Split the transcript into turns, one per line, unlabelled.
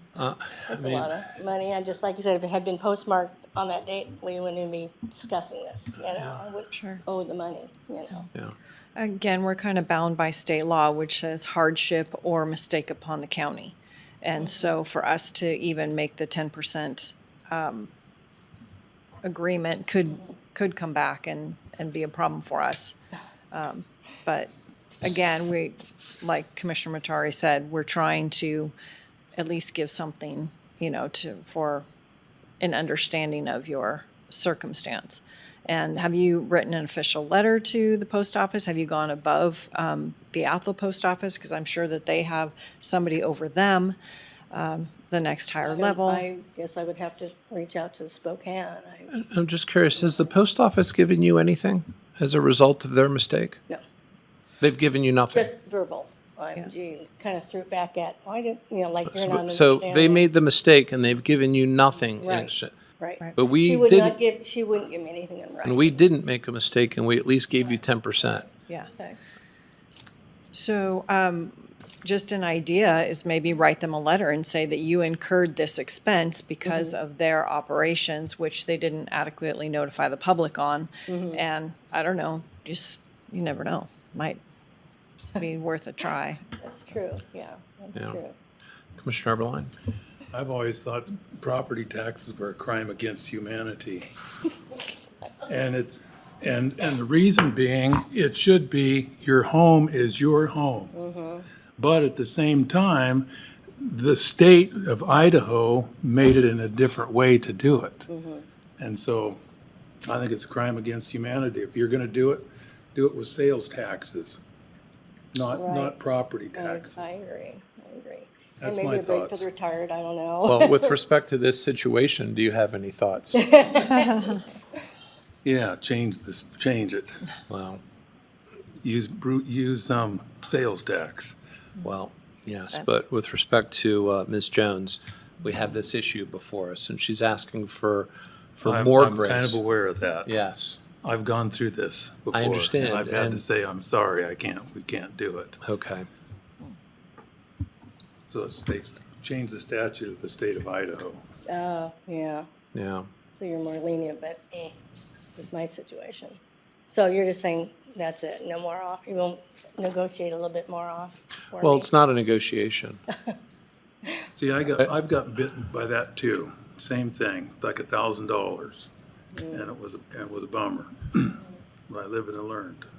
Uh, I
it's a lot
mean,
of money. I just, like you said, if it had been postmarked on that date, we wouldn't even be discussing this, you know, I would
Sure.
owe the money, you know.
yeah.
Again, we're kind of bound by state law, which says hardship or mistake upon the county. And so for us to even make the ten percent agreement could, could come back and, and be a problem for us. Um, But again, we, like Commissioner Matari said, we're trying to at least give something, you know, to, for an understanding of your circumstance. And have you written an official letter to the post office? Have you gone above um, the Athol post office? Because I'm sure that they have somebody over them, um, the next higher level.
I guess I would have to reach out to Spokane. I,
I'm just curious, has the post office given you anything as a result of their mistake?
no,
They've given you nothing.
just verbal. OMG, kind of threw it back at, why did, you know, like you're
So
not.
so they
understanding.
made the mistake and they've given you nothing. in
Right.
exchange.
Right.
But
She
we
would not
didn't,
give, she wouldn't give me anything in
and
writing.
we didn't make a mistake and we at least gave you ten percent.
Yeah.
Okay.
So, um, just an idea is maybe write them a letter and say that you incurred this expense because of their operations, which they didn't adequately notify the public on. And I don't know, just, you never know, might be worth a try.
That's true, yeah, that's
Yeah.
true.
Commissioner Eberline?
I've always thought property taxes were a crime against humanity. And it's, and, and the reason being, it should be, your home is your home.
Mm-hmm.
But at the same time, the state of Idaho made it in a different way to do it.
Mm-hmm.
And so I think it's a crime against humanity. If you're gonna do it, do it with sales taxes, not, not
Right.
property
I I
taxes.
agree, I agree. And
That's
maybe
my
a break for
thoughts.
the retired, I don't know.
Well, with respect to this situation, do you have any thoughts?
Yeah, change this, change it.
Well,
use brute use um sales tax.
well, yes, but with respect to uh, Ms. Jones, we have this issue before us and she's asking for, for
I'm-
more
I'm kind
grace.
of aware of that.
Yes,
I've gone through this before. and
understand,
I've had to
and-
say, I'm sorry, I can't, we can't do it.
okay.
So the states change the statute of the state of Idaho.
Oh, yeah,
Yeah,
so you're more lenient, but eh, with my situation. So you're just saying, that's it, no more off, you won't negotiate a little bit more off? for
well,
me?
it's not a negotiation.
See, I got, I've gotten bitten by that too. Same thing, like a thousand dollars. And it was, a- it was a bummer. But I lived and I learned.